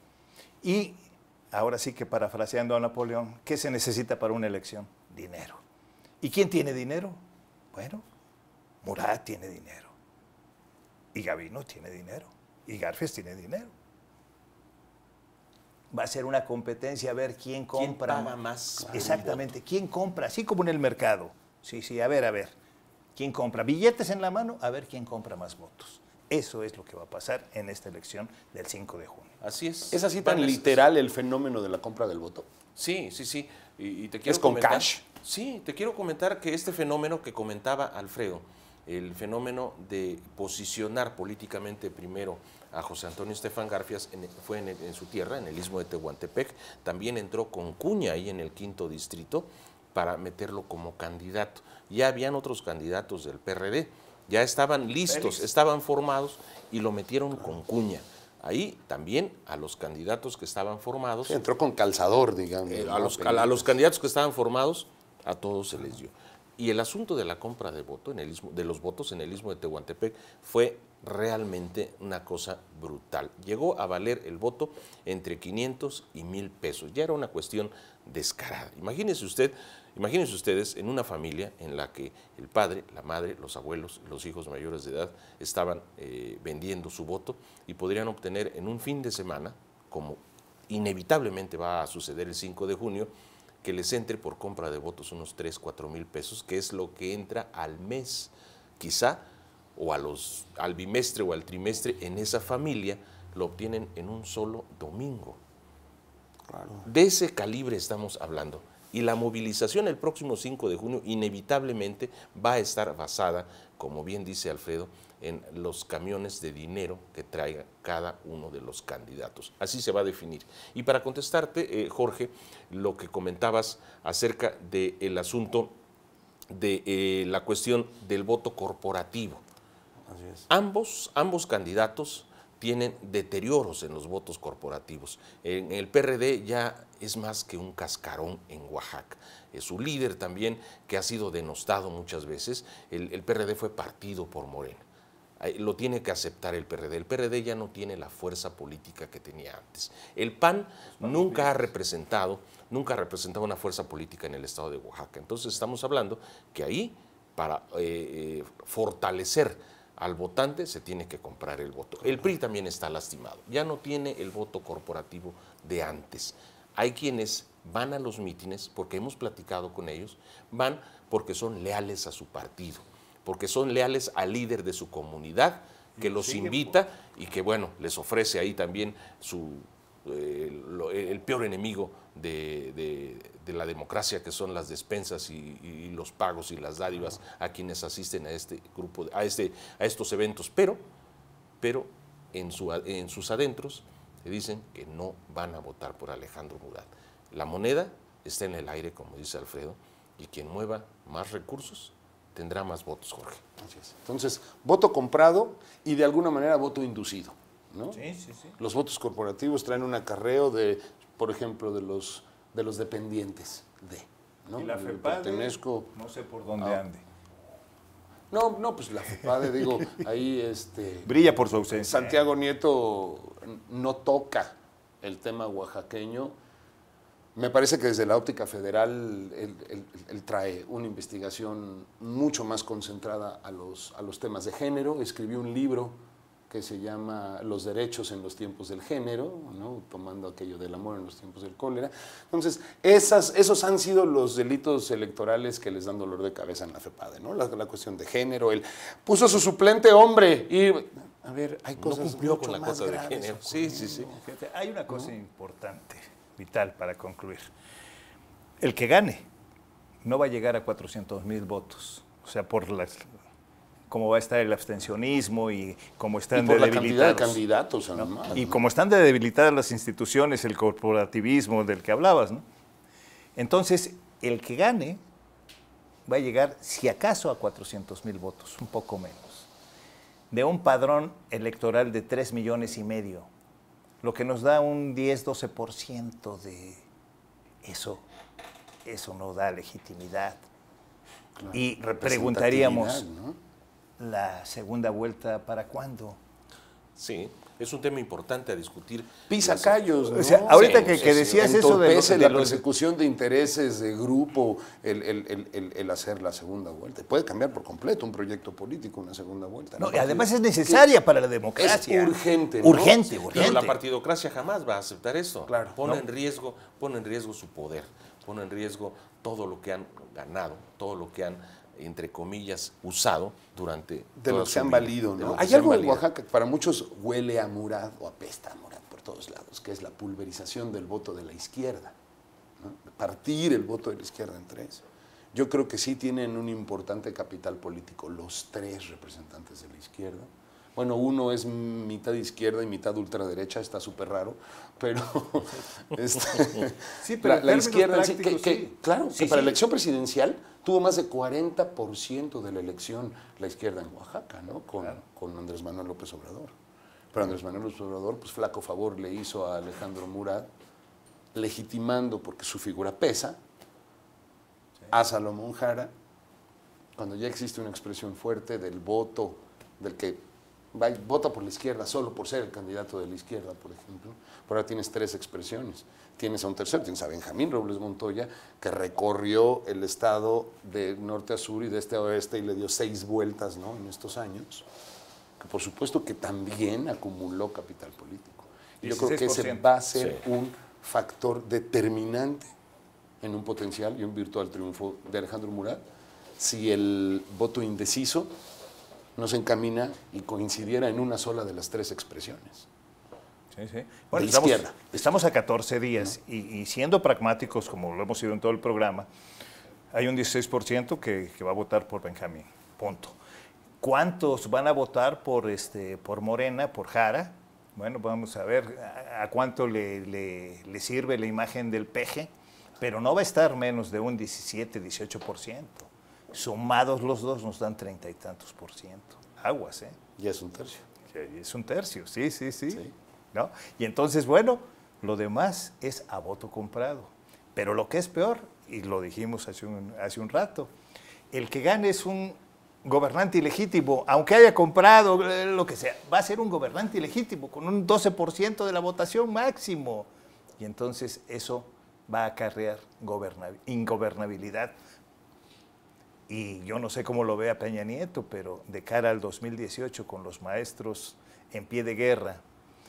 Y ahora sí que parafraseando a Napoleón, ¿qué se necesita para una elección? Dinero. ¿Y quién tiene dinero? Bueno, Murat tiene dinero. Y Gavino tiene dinero. Y Garfias tiene dinero. Va a ser una competencia a ver quién ¿Quién compra. paga más? Exactamente, ¿quién compra? Así como en el mercado. Sí, sí, a ver, a ver. ¿Quién compra? Billetes en la mano, a ver quién compra más votos. Eso es lo que va a pasar en esta elección del 5 de junio. Así es. ¿Es así tan literal el fenómeno de la compra del voto? Sí, sí, sí. Y, y te quiero ¿Es con comentar- cash? Sí, te quiero comentar que este fenómeno que comentaba Alfredo, el fenómeno de posicionar políticamente primero a José Antonio Estefan Garfias en- fue en, en su tierra, en el istmo de Tehuantepec, también entró con cuña ahí en el quinto distrito para meterlo como candidato. Ya habían otros candidatos del PRD, ya estaban listos, Félix. estaban formados y lo metieron con cuña. Ahí también a los candidatos que estaban formados Sí, entró con calzador, digamos. eh, a, los, a candidatos que estaban formados, a todos se les dio. Y el asunto de la compra de voto en el istmo- de los votos en el istmo de Tehuantepec fue realmente una cosa brutal. Llegó a valer el voto entre 500 y 1000 pesos. Ya era una cuestión descarada. Imagínense usted, imagínense ustedes en una familia en la que el padre, la madre, los abuelos, los hijos mayores de edad estaban eh, vendiendo su voto y podrían obtener en un fin de semana, como inevitablemente va a suceder el 5 de junio, que les entre por compra de votos unos 3, 4 mil pesos, que es lo que entra al mes, quizá, o a los, al bimestre o al trimestre en esa familia, lo obtienen en un solo domingo. De ese calibre estamos hablando. Y la movilización el próximo 5 de junio inevitablemente va a estar basada, como bien dice Alfredo, en los camiones de dinero que traiga cada uno de los candidatos. Así se va a definir. Y para contestarte, eh, Jorge, lo que comentabas acerca del asunto de eh, la cuestión del voto corporativo. Ambos, ambos candidatos tienen deterioros en los votos corporativos. En el PRD ya es más que un cascarón en Oaxaca. Es su líder también, que ha sido denostado muchas veces. El, el PRD fue partido por Morena. Lo tiene que aceptar el PRD. El PRD ya no tiene la fuerza política que tenía antes. El PAN nunca ha representado, nunca ha representado una fuerza política en el estado de Oaxaca. Entonces estamos hablando que ahí, para eh, eh, fortalecer al votante se tiene que comprar el voto. El PRI también está lastimado, ya no tiene el voto corporativo de antes. Hay quienes van a los mítines, porque hemos platicado con ellos, van porque son leales a su partido, porque son leales al líder de su comunidad, que los invita y que, bueno, les ofrece ahí también su, eh, el peor enemigo de, la democracia, que son las despensas y, los pagos y las dádivas a quienes asisten a este grupo, a, este, a estos eventos. Pero, pero en, su, en sus adentros dicen que no van a votar por Alejandro Murat. La moneda está en el aire, como dice Alfredo, y quien mueva más recursos tendrá más votos, Jorge. Entonces, voto comprado y de alguna manera voto inducido. Sí, sí, sí. Los votos corporativos traen un acarreo de, por ejemplo, de los, de los dependientes de. ¿no? Y la FEPADE, no sé por dónde ande. No, no, pues la FEPADE, digo, ahí este... Brilla por su ausencia. Santiago Nieto no toca el tema oaxaqueño. Me parece que desde la óptica federal él, trae una investigación mucho más concentrada a los, a los temas de género. Escribió un libro que se llama Los derechos en los tiempos del género, tomando aquello del amor en los tiempos del cólera. Entonces, esas, esos han sido los delitos electorales que les dan dolor de cabeza en la FEPADE, ¿no? la, cuestión de género, él puso su suplente hombre y, a ver, hay cosas no con la cosa de género. Sí, sí, sí. hay una cosa importante, vital, para concluir. El que gane no va a llegar a 400 mil votos. O sea, por las, cómo va a estar el abstencionismo y cómo están y por la cantidad de candidatos además, y cómo están de debilitadas las instituciones, el corporativismo del que hablabas, ¿no? Entonces, el que gane va a llegar, si acaso, a 400 mil votos, un poco menos, de un padrón electoral de 3 millones y medio, lo que nos da un 10-12% de eso. Eso no da legitimidad. y preguntaríamos, la segunda vuelta para cuándo. Sí, es un tema importante a discutir. Pisa callos, ¿no? O sea, ahorita que, decías eso de, de, la persecución de intereses de grupo, el, hacer la segunda vuelta. Puede cambiar por completo un proyecto político, una segunda vuelta. No, y además es necesaria para la democracia. Es urgente. Urgente, urgente. Pero la partidocracia jamás va a aceptar eso. Claro. Pone, en riesgo, pone en riesgo su poder, pone en riesgo todo lo que han ganado, todo lo que han entre comillas, usado durante... De lo que se han valido, ¿no? Hay algo en Oaxaca que para muchos huele a Murat o apesta a Murat por todos lados, que es la pulverización del voto de la izquierda, partir el voto de la izquierda en tres. Yo creo que sí tienen un importante capital político los tres representantes de la izquierda. Bueno, uno es mitad izquierda y mitad ultraderecha, está súper raro, pero, este, sí, pero la, izquierda, que, claro, que para la elección presidencial tuvo más de 40% de la elección la izquierda en Oaxaca, ¿no? Con, con Andrés Manuel López Obrador. Pero Andrés Manuel López Obrador, pues flaco favor le hizo a Alejandro Murat, legitimando, porque su figura pesa, a Salomón Jara, cuando ya existe una expresión fuerte del voto, del que vota por la izquierda solo por ser el candidato de la izquierda, por ejemplo. Pero ahora tienes tres expresiones. Tienes a un tercero, tienes a Benjamín Robles Montoya, que recorrió el estado de norte a sur y de este a oeste y le dio seis vueltas ¿no? en estos años, que por supuesto que también acumuló capital político. Yo creo que ese 16%. va a ser Sí. un factor determinante en un potencial y un virtual triunfo de Alejandro Murat si el voto indeciso no se encamina y coincidiera en una sola de las tres expresiones. Sí, sí. De estamos, izquierda. estamos a 14 días y, y siendo pragmáticos, como lo hemos sido en todo el programa, hay un 16% que, que va a votar por Benjamín. Punto. ¿Cuántos van a votar por, este, por Morena, por Jara? Bueno, vamos a ver a, a cuánto le, le- le sirve la imagen del peje, pero no va a estar menos de un 17, 18%. Sumados los dos nos dan treinta y tantos por ciento. Aguas, ¿eh? Ya es un tercio. Que Es un tercio, sí, sí, sí. Sí. ¿No? Y entonces, bueno, lo demás es a voto comprado. Pero lo que es peor, y lo dijimos hace un, hace un rato, el que gane es un gobernante ilegítimo, aunque haya comprado eh, lo que sea, va a ser un gobernante ilegítimo con un 12% de la votación máximo. Y entonces eso va a acarrear goberna- ingobernabilidad y yo no sé cómo lo vea Peña Nieto, pero de cara al 2018, con los maestros en pie de guerra